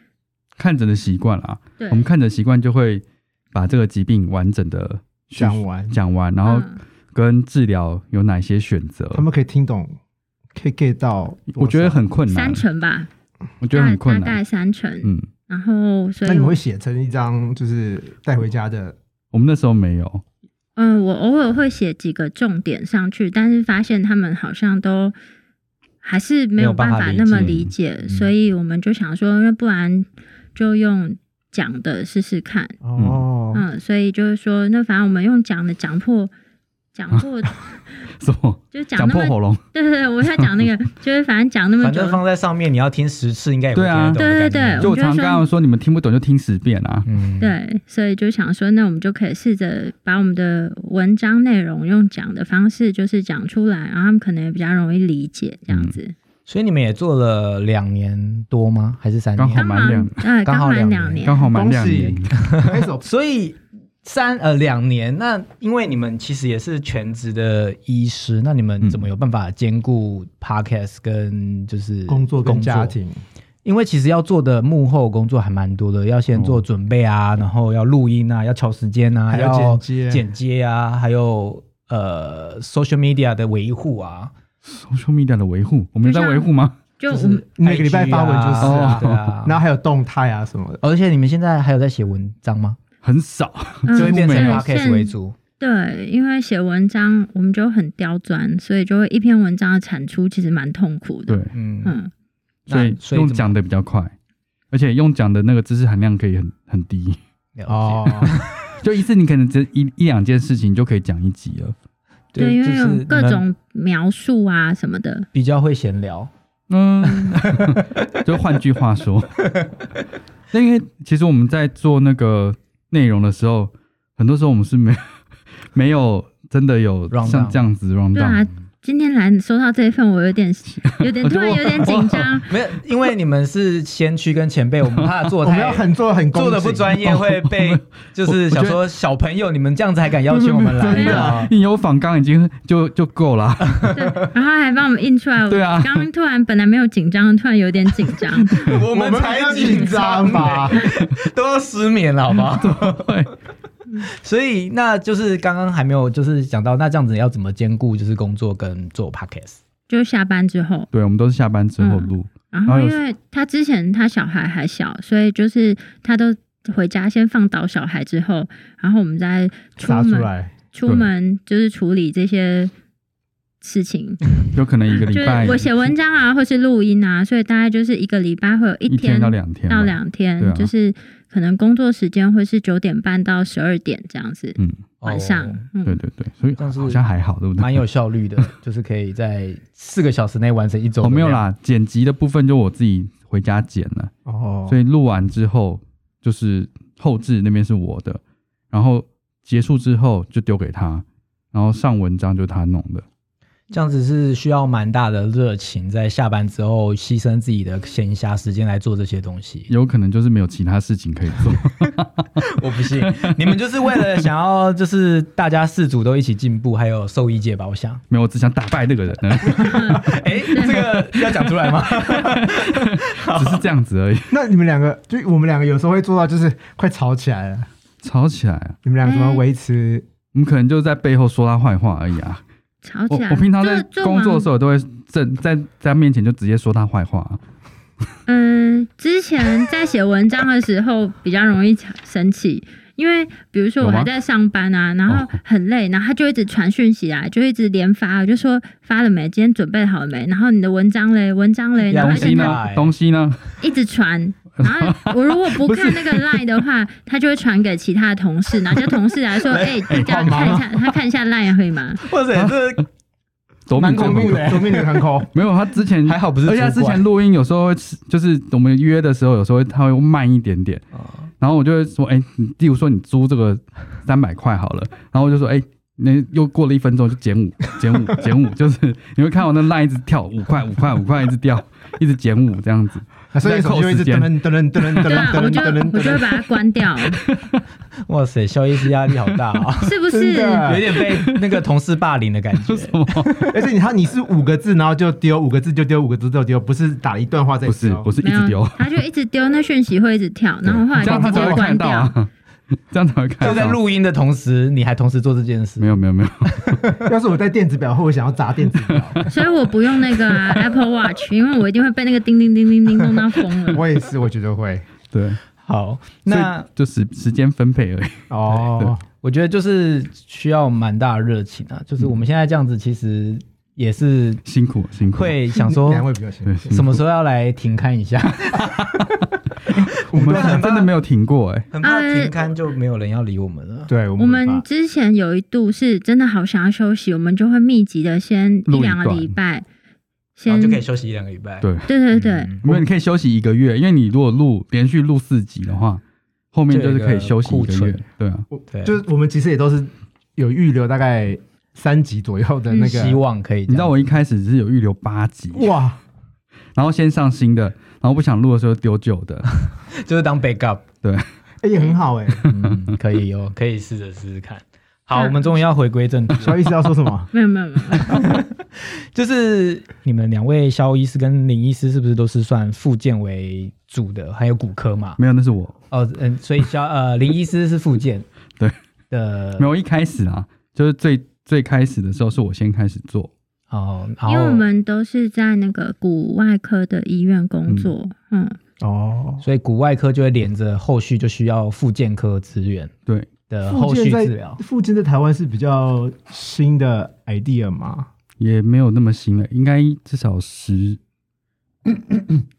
看着的习惯啦，对我们看着习惯就会把这个疾病完整的讲完，讲完，然后嗯跟治疗有哪些选择他，们可以听懂，可以 get 到多少，我觉得很困三难，成吧，我觉得很困大大难概。三成。嗯，然后所那以你我会写成一张就是带回家的，我们那时候没有， 嗯，我偶尔会写几个重点上去，但是发现他们好像都还是没有办法那么理解，嗯所以我们就想说，那不然就用讲的试试看。哦，嗯，所以就是说，那反正我们用讲的讲破，讲破、什么就讲讲那破么，喉咙？对对对，我要讲那个，就是反正讲那么反久正，放在上面，你要听十次，应该也会嗯对听啊得懂的对对感觉对就我常跟他们说，你们听不懂就听十遍啊。嗯，对，所以就想说，那我们就可以试着把我们的文章内容用讲的方式，就是讲出来，然后他们可能也比较容易理解这样子。所以你们也做了两年多吗？还是三刚好年？刚满两满呃刚刚好满哦两两年年，刚好满两年，嗯 开始有所以三呃两年，那因为你们其实也是全职的医师，那你们嗯怎么有办法兼顾 podcast 跟就是工作跟家？庭，因为其实要做的幕后工作还蛮多的，要先做准备啊，然后要录音啊，要调时间啊，还要要剪接剪接啊，还有呃 social media 的维护啊， social media 的维护，我们有就在像维护吗？就就我是们 IG 啊嗯每个礼拜发文就是啊对啊。然后还有动态啊什么的，而且你们现在还有在写文章吗？很少， 嗯就会变成现 podcast 为主。对，因为写文章我们就很刁钻，所以就会一篇文章的产出其实蛮痛苦的。对，嗯，嗯，所以那所以用怎么讲的比较快，而且用讲的那个知识含量可以很很低，了解哦，就一次你可能只一一两件事情就可以讲一集了。对，因就为是你有各们种描述啊什么的。比较会闲聊。嗯，就换句话说，那因为其实我们在做那个内容的时候，很多时候我们是没 没有真的有 Round down 像这样子 round 对 down，啊，今天来收到这一份，我有点 有点我就突然有点紧张。 没有，因为你们是先驱跟前辈，我们怕做我们太要很做得很做的不专业，业会被，就是想说小朋友，你们这样子还敢邀请我们 来？真的啊你有仿刚已经就就够了啊。对，然后还帮我们印出来。我对啊刚突然本来没有紧张，突然有点紧张。 我我们们才要紧紧张张吧，吧？都要失眠了，好不好？对， 所以那就是刚刚还没有就是讲到，那这样子要怎么兼顾就是工作跟做 podcast？就下班之后，对，我们都是下班之后录，然后然后因有为他之前他小孩还小，所以就是他都回家先放倒小孩之后，然后我们再出杀出门来，出门就是处理这些事情，有可能一个礼就是拜，我写文章啊，或是录音啊，所以大概就是一个礼拜会有一一天天到两天吧，到两天，对啊就是可能工作时间会是九点半到十二点这样子，嗯，晚上、哦对嗯。对对，所以但是好像还好，对不对？蛮有效率的，就是可以在四个小时内完成一周。哦，没有，啦，剪辑的部分就我自己回家剪了，哦，所以录完之后就是后置那边是我的，然后结束之后就丢给他，然后上文章就他弄的。这样子是需要蛮大的热情，在下班之后牺牲自己的闲暇时间来做这些东西。有可能就是没有其他事情可以做， 我不信，你们就是为了想要，就是大家四组都一起进步，还有受益界吧？我想，没有，我只想打败那个人而已，哎、这个要讲出来吗？ 只是这样子而已。那你们两个，就我们两个有时候会做到，就是快吵起来了。吵起来啊，你们俩怎么维持？我们可能就在背后说他坏话而已啊。吵我起来。我平常做在做工完作的时候都会正在在他面前就直接说他坏话啊、嗯，之前在写文章的时候比较容易生气，因为比如说我有吗还在上班啊，然后很累，然后他就一直传讯息啊，就一直连发，就说发了没，今天准备好了没，然后你的文章嘞，文章嘞，呀然后东他西就我现在呢？东西呢？一直传。然后我如果不看那个 line 的话，他就会传给其他的同事，哪些同事来说，哎，大家看好忙一啊下，他看一下 line 可以吗？哇塞，这左蛮边恐怖的左边有很抠，没有，他之前还好不是主而且管，他之前录音有时候会迟，就是我们约的时候，有时候他会慢一点点，哦然后我就会说，哎、你例如说你租这个三百块好了，然后我就说，哎、那又过了一分钟就减五，减 五，减五，就是你会看我那 line 一直跳五块，五块，五块一直掉，一直减五这样子。所以手机会一直噔噔噔噔噔噔对啊，我噔噔就噔我就会噔。把它关掉， 哇塞，肖医师压力好大啊、是不真是？的有点被那个同事霸凌的感觉说。什么？而且你看，你是五个字，然后就丢五个字，就丢五个字，就丢，不是打一段哎话再不是，丢我是一没有直丢，，他就一直丢，那讯息会一直跳，然后后这来就样直他才接会看关到 掉。啊，这样才会看到。就在录音的同时，你还同时做这件事没，有没有没有，要是我在电子表后，我想要砸电子表， 所以我不用那个、啊、Apple Watch，因为我一定会被那个叮叮叮叮叮弄到疯了。我也是，我觉得会。对，好，那所以就时时间分配而已。哦，我觉得就是需要蛮大的热情啊，就是我们现在这样子，其实也是辛苦辛苦，会想说两位比较辛对，苦，辛苦什么时候要来停刊一 下，我们真的真的没有停过哎、很怕停刊就没有人要理我们了。对我我们们之前有一度是真的好想要休息，我们就会密集的先录一一两个段礼拜，然先后就可以休息一两个礼拜。嗯对对对对，没有，你可以休息一个月，因为你如果录连续录四集的话，后面就是可以休息一就有个一个库月。对啊，对，就是我们其实也都是有预留大概三集左右的那个希望可以。你知道我一开始是有预留八集，哇，然后先上新的，然后不想录的时候丢旧的。就是当 backup，哎也很好哎，嗯，可以哦，可以试着试试看。好，嗯我们终于要回归正题了，小意思要说什么？没有没有没有，就是你们两位肖医师跟林医师是不是都是算复健为主的，还有骨科嘛？没有，那是我哦，嗯，所以肖 呃林医师是复健对的没，有一开始啊，就是最最开始的时候是我先开始做，哦，然因为我后们都是在那个骨外科的医院工作，嗯，哦，所以骨外科就会连着后续就需要复健科资源对，的后附续近治疗在。附近在台湾是比较新的 idea 嘛？也没有那么新了，应该至少十